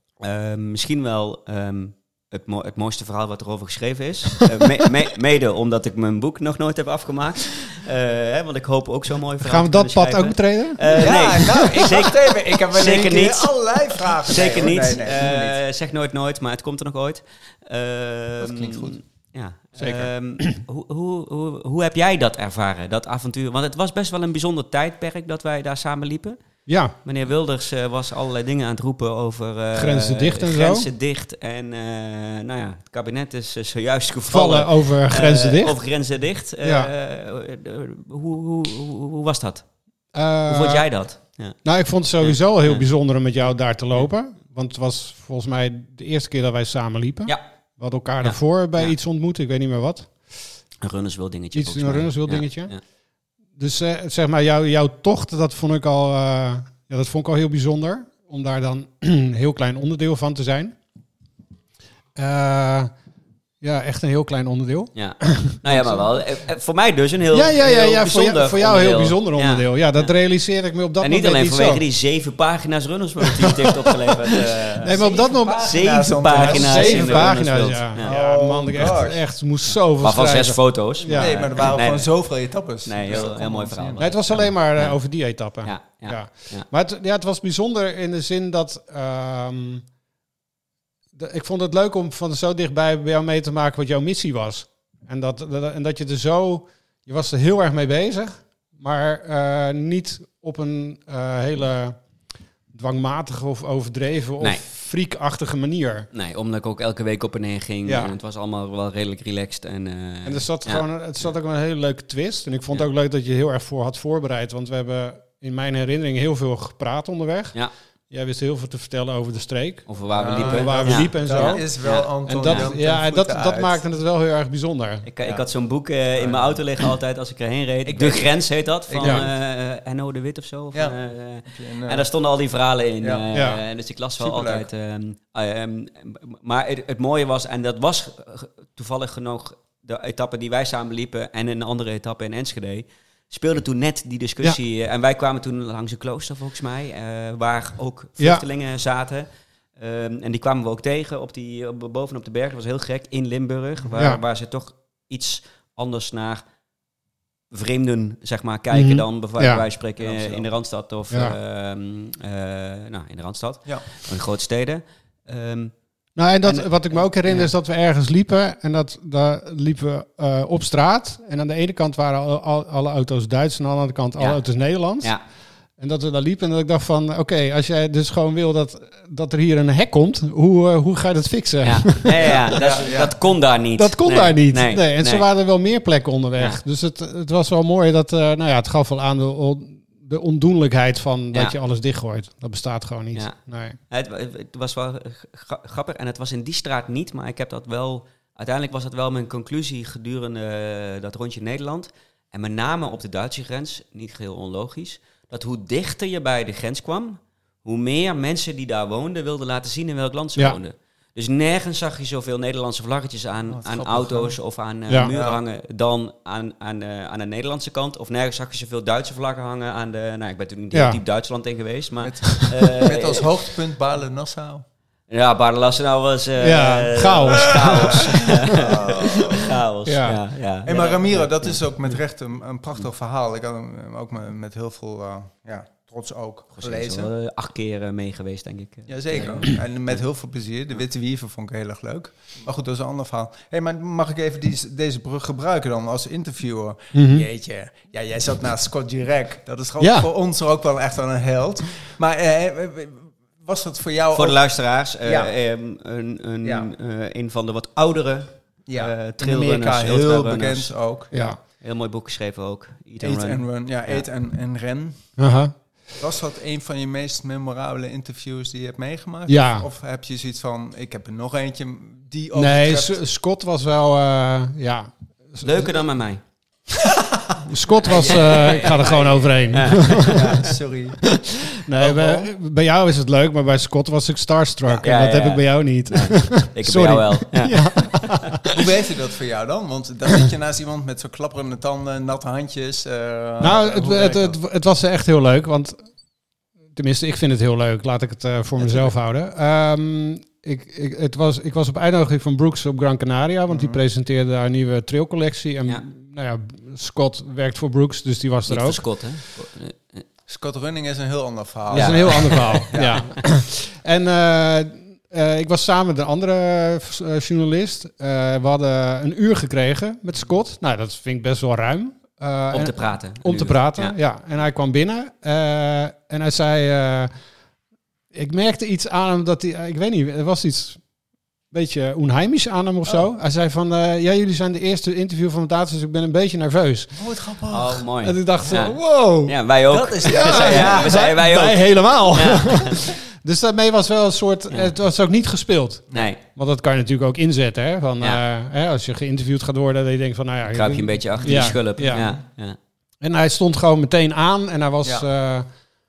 Ehm, misschien wel ehm, het, mo- het mooiste verhaal wat erover geschreven is. Eh, me- me- mede omdat ik mijn boek nog nooit heb afgemaakt. Eh, hè, want ik hoop ook zo'n mooi verhaal Gaan we te dat kunnen pad ook schrijven. betreden? Eh, ja, nee, nou, ik Zeker- wacht even. Ik heb wel zeker een keer niet. allerlei vragen. zeker Nee, niet. hoor, Nee, nee, helemaal niet. Eh, zeg nooit nooit, maar het komt er nog ooit. Dat Ehm, klinkt goed. Ja, Zeker. Ehm, hoe, hoe, hoe, hoe heb jij dat ervaren, dat avontuur? Want het was best wel een bijzonder tijdperk dat wij daar samen liepen. Ja, Meneer Wilders eh, was allerlei dingen aan het roepen over... eh, Grenzen dicht en zo. Grenzen dicht en, eh, nou ja, het kabinet is eh, zojuist gevallen. vallen over grenzen eh, dicht. Over grenzen dicht. Eh, Ja. eh, eh, hoe, hoe, hoe, hoe was dat? Eh, Hoe vond jij dat? Ja. Nou, ik vond het sowieso heel Ja. bijzonder om met jou daar te lopen. Want het was volgens mij de eerste keer dat wij samen liepen. Ja. We hadden elkaar Ja. daarvoor bij Ja. iets ontmoet, ik weet niet meer wat. Een runnerswil dingetje. Iets, volgens een mij. runnerswil Ja, dingetje. ja. Dus eh, zeg maar, jou, jouw tocht, dat vond, ik al, eh, ja, dat vond ik al heel bijzonder. Om daar dan een heel klein onderdeel van te zijn. Eh, ja, echt een heel klein onderdeel. Ja. nou ja, maar wel. eh, eh, Voor mij dus een heel ja, ja, heel ja, ja voor, jou, bijzonder voor jou een heel bijzonder Ja. onderdeel. Ja, dat realiseer ik me op dat en moment niet alleen niet vanwege zo. die zeven pagina's runners die het heeft opgeleverd. eh. Nee, maar op dat moment... Pagina's zeven om te pagina's. in hebben. Zeven de pagina's, runnersbeeld. ja. Ja. ja. man, ik echt, God. echt moest zoveel Maar van zes schrijven. foto's. Ja. nee, maar er waren nee, gewoon nee. zoveel etappes. Dus Nee, heel- dat heel kon mooi ons verhaal. niet. Nee, het was alleen maar eh, Ja. over die etappe. Ja. Ja, ja. ja. Maar het, ja, het was bijzonder in de zin dat... ehm, de- ik vond het leuk om van zo dichtbij bij jou mee te maken wat jouw missie was. En dat, dat- en dat je er zo... Je was er heel erg mee bezig, maar eh, niet op een eh, hele dwangmatige of overdreven of Nee. friekachtige manier. Nee, omdat ik ook elke week op en neer ging. Ja. En het was allemaal wel redelijk relaxed. En, eh, En er zat ja. gewoon, een- het zat ook een hele leuke twist. En ik vond Ja. ook leuk dat je heel erg voor had voorbereid. Want we hebben in mijn herinnering heel veel gepraat onderweg. Ja. Jij wist heel veel te vertellen over de streek. Of waar we Ah, liepen. eh, waar we Ja. liepen en zo. Dat is wel Ja. Anton. en dat, Jan ja. ten en dat, voeten dat uit. maakte het wel heel erg bijzonder. Ik, Ja. ik had zo'n boek eh, in mijn auto liggen altijd als ik erheen reed. Ik de weet- grens heet dat, van weet- eh, eh, NO de Wit of zo. Of, Ja. eh, eh, En, eh, En daar stonden al die verhalen in. Ja. eh, Ja. en dus ik las wel Superleuk. altijd. ehm, ah, ehm, maar het, het mooie was, en dat was eh, toevallig genoeg de etappe die wij samen liepen en een andere etappe in Enschede. Speelde toen net die discussie. eh, En wij kwamen toen langs een klooster, volgens mij, eh, waar ook vluchtelingen zaten. Ehm, en die kwamen we ook tegen op die, op, bovenop de berg. Dat was heel gek, in Limburg, waar, Ja. waar ze toch iets anders naar vreemden, zeg maar, kijken Mhm. dan bijvoorbeeld Ja. wij spreken In eh, Amsterdam. in de Randstad of Ja. ehm, eh, nou, in de Randstad, Ja. of in grote steden. Ehm, Nou, en, dat, En- wat ik me ook herinner ja. is dat we ergens liepen. En dat daar liepen we eh, op straat. En aan de ene kant waren al, al- alle auto's Duits. En aan de andere kant alle Ja. auto's Nederlands. ja, En dat we daar liepen en dat ik dacht van... Oké, als jij dus gewoon wil dat, dat er hier een hek komt... Hoe, eh, hoe ga je dat fixen? ja. Nee, ja, dat, is- Ja, ja. dat kon daar niet. Dat kon Nee, daar niet. Nee, en nee. ze waren er wel meer plekken onderweg. Ja. Dus het, het was wel mooi dat, eh, nou ja, het gaf wel aan de, on- de ondoenlijkheid van dat Ja. je alles dichtgooit. Dat bestaat gewoon niet. Ja. Nee. Het, wa- het was wel eh, gra- grappig en het was in die straat niet, maar ik heb dat wel. Uiteindelijk was dat wel mijn conclusie gedurende eh, dat rondje Nederland. En met name op de Duitse grens, niet geheel onlogisch. Dat hoe dichter je bij de grens kwam, hoe meer mensen die daar woonden wilden laten zien in welk land ze Ja. woonden. Dus nergens zag je zoveel Nederlandse vlaggetjes aan, Wat aan grappig, auto's of aan eh, Ja. muren Ja. hangen dan aan, aan, eh, aan de Nederlandse kant. Of nergens zag je zoveel Duitse vlaggen hangen aan de... Nou, ik ben toen niet heel Ja. diep Duitsland in geweest, maar... Met- eh, Met als hoogtepunt Balen-Nassau. Ja, Baardelassenau was... eh, Ja, chaos. Chaos. chaos, ja. Ja. ja, Hey, maar Ramiro, dat is ook met recht een, een prachtig verhaal. Ik had hem eh, ook me- met heel veel eh, ja, trots ook Gelezen. gelezen. acht keer eh, mee geweest, denk ik. Jazeker. En met heel veel plezier. De Witte Wieven vond ik heel erg leuk. Maar goed, dat is een ander verhaal. Hey, maar mag ik even die, deze brug gebruiken dan als interviewer? Jeetje. Ja, jij zat naast Scott Jurek. Dat is gewoon Ja. voor ons ook wel echt wel een held. Maar eh, was dat voor jou Voor de ook- luisteraars, eh, Ja. ehm, een, een, Ja. eh, een van de wat oudere ja, eh, in Amerika trailrunners, heel ultrarunners. bekend ook. Ja. Heel mooi boek geschreven ook. Eat and Eat Run. and Run. Ja, Eat en en Ren. Aha. Was dat een van je meest memorabele interviews die je hebt meegemaakt? Ja. Of, of heb je zoiets van, ik heb er nog eentje die ook... Nee, S- Scott was wel... eh, ja. S- Leuker dan met mij. Scott was... eh, ik ga er gewoon overheen. Ja, sorry. Nee, bij, bij jou is het leuk, maar bij Scott was ik starstruck. Ja, en dat ja, heb ja. ik bij jou niet. Ik heb bij Sorry. jou wel. Ja. Hoe weet je dat voor jou dan? Want dan zit je naast iemand met zo klapperende tanden, natte handjes. eh, nou, hoe het, werkt het, dat? het, het was echt heel leuk, want... Tenminste, ik vind het heel leuk. Laat ik het eh, voor mezelf houden. Ehm, ik, ik, het was, ik was op uitnodiging van Brooks op Gran Canaria, want die Mhm. presenteerde haar nieuwe trailcollectie. En Ja. nou ja, Scott werkt voor Brooks, dus die was Niet er voor ook. Scott, Eh, hè? Scott Running is een heel ander Oh, verhaal. Dat is een heel ander verhaal. ja. En eh, eh, ik was samen met een andere eh, journalist. Eh, we hadden een uur gekregen met Scott. Nou, dat vind ik best wel ruim. Eh, Om en- te praten. om te Nu. praten, Ja. ja. En hij kwam binnen eh, en hij zei... eh, ik merkte iets aan hem dat hij... eh, ik weet niet, er was iets... Een beetje onheimisch aan hem of zo. Oh. Hij zei van... eh, ja, jullie zijn de eerste interview van het data, dus ik ben een beetje nerveus. Oh, wat grappig. Oh, mooi. En ik dacht, Ja. wow. Ja, wij ook. Dat is- We zijn, ja, we zijn wij Wij ook. helemaal. Ja. Dus daarmee was wel een soort. Het was ook niet gespeeld. Nee, Want dat kan je natuurlijk ook inzetten. Hè? Van, Ja. eh, hè, als je geïnterviewd gaat worden, dat je denkt van nou ja. kruip je een beetje achter Ja, die schulp. ja. Ja, ja. En hij stond gewoon meteen aan en hij was, eh, hij